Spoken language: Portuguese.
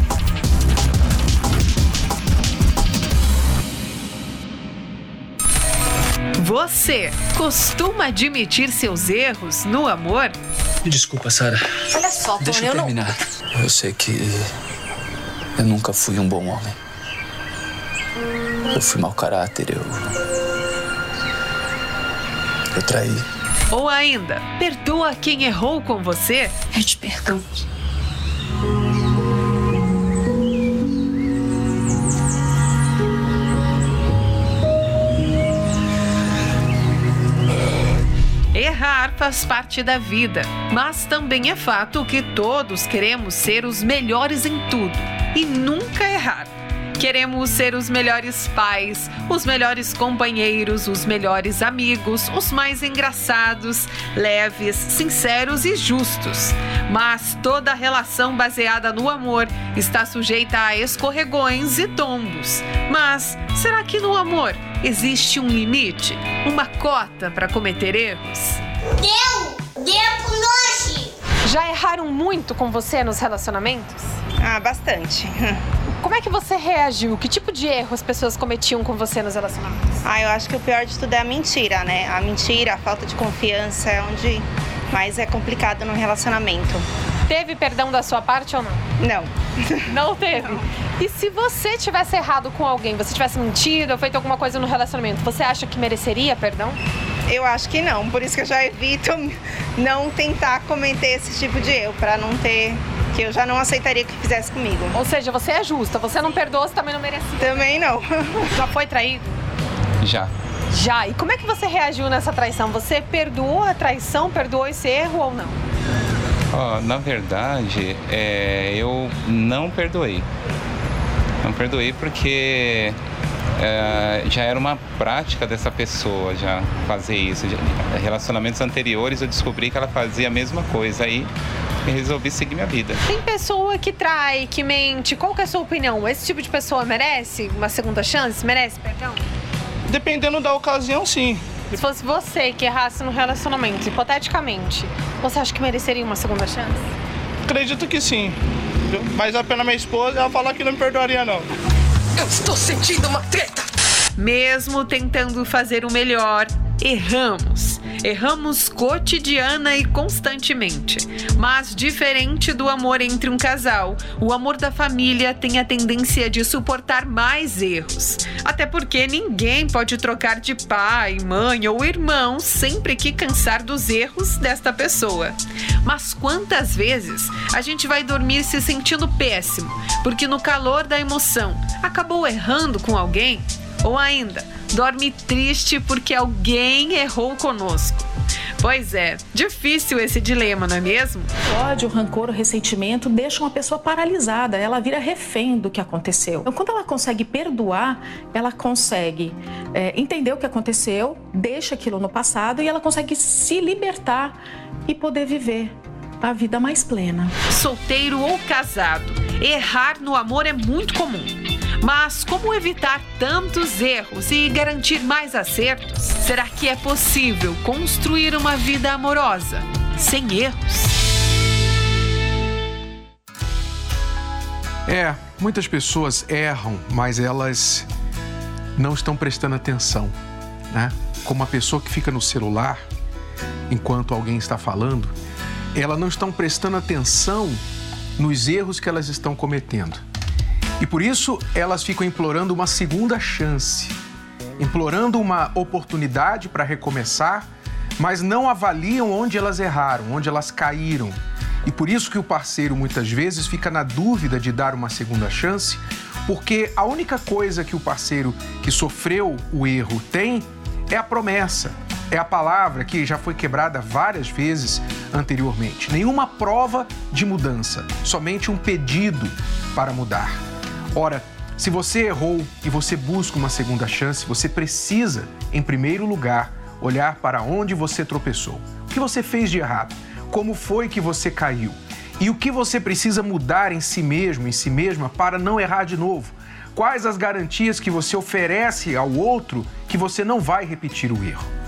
Você costuma admitir seus erros no amor? Me desculpa, Sara. Olha só, Tony, Deixa eu eu não. terminar. Eu sei que eu nunca fui um bom homem. Eu fui mau caráter, eu. Eu traí. Ou ainda, perdoa quem errou com você? Eu te perdoo. Errar faz parte da vida, mas também é fato que todos queremos ser os melhores em tudo e nunca errar. Queremos ser os melhores pais, os melhores companheiros, os melhores amigos, os mais engraçados, leves, sinceros e justos. Mas toda relação baseada no amor está sujeita a escorregões e tombos. Mas será que no amor existe um limite? Uma cota para cometer erros? Deu! Deu com nós! Já erraram muito com você nos relacionamentos? Ah, bastante. Como é que você reagiu? Que tipo de erro as pessoas cometiam com você nos relacionamentos? Ah, eu acho que o pior de tudo é a mentira, né? A mentira, a falta de confiança é onde mais é complicado no relacionamento. Teve perdão da sua parte ou não? Não. Não teve. E se você tivesse errado com alguém, você tivesse mentido ou feito alguma coisa no relacionamento, você acha que mereceria perdão? Eu acho que não, por isso que eu já evito não tentar cometer esse tipo de erro, pra não ter. que eu já não aceitaria que fizesse comigo. Ou seja, você é justa, você não perdoa, você também não merecia. Também não. Já foi traído? Já. Já. E como é que você reagiu nessa traição? Você perdoou a traição, perdoou esse erro ou não? Ó, na verdade, é, eu não perdoei. Não perdoei porque é, já era uma prática dessa pessoa já fazer isso. Já- relacionamentos anteriores eu descobri que ela fazia a mesma coisa aí e resolvi seguir minha vida. Tem pessoa que trai, que mente. Qual que é a sua opinião? Esse tipo de pessoa merece uma segunda chance? Merece perdão? Dependendo da ocasião, sim. Se fosse você que errasse no relacionamento, hipoteticamente, você acha que mereceria uma segunda chance? Acredito que sim. Mas a pena minha esposa, ela falar que não me perdoaria, não. Eu estou sentindo uma treta. Mesmo tentando fazer o melhor, erramos. Erramos cotidiana e constantemente. Mas diferente do amor entre um casal, o amor da família tem a tendência de suportar mais erros. Até porque ninguém pode trocar de pai, mãe ou irmão sempre que cansar dos erros desta pessoa. Mas quantas vezes a gente vai dormir se sentindo péssimo, porque no calor da emoção acabou errando com alguém? Ou ainda, dorme triste porque alguém errou conosco. Pois é, difícil esse dilema, não é mesmo? O ódio, o rancor, o ressentimento deixam a pessoa paralisada, ela vira refém do que aconteceu. Então, quando ela consegue perdoar, ela consegue é, entender o que aconteceu, deixa aquilo no passado e ela consegue se libertar e poder viver a vida mais plena. Solteiro ou casado, errar no amor é muito comum. Mas como evitar tantos erros e garantir mais acertos? Será que é possível construir uma vida amorosa sem erros? É, muitas pessoas erram, mas elas não estão prestando atenção, né? Como a pessoa que fica no celular enquanto alguém está falando, elas não estão prestando atenção nos erros que elas estão cometendo. E por isso elas ficam implorando uma segunda chance, implorando uma oportunidade para recomeçar, mas não avaliam onde elas erraram, onde elas caíram. E por isso que o parceiro muitas vezes fica na dúvida de dar uma segunda chance, porque a única coisa que o parceiro que sofreu o erro tem é a promessa, é a palavra que já foi quebrada várias vezes anteriormente. Nenhuma prova de mudança, somente um pedido para mudar. Ora, se você errou e você busca uma segunda chance, você precisa, em primeiro lugar, olhar para onde você tropeçou. O que você fez de errado? Como foi que você caiu? E o que você precisa mudar em si mesmo, em si mesma, para não errar de novo? Quais as garantias que você oferece ao outro que você não vai repetir o erro?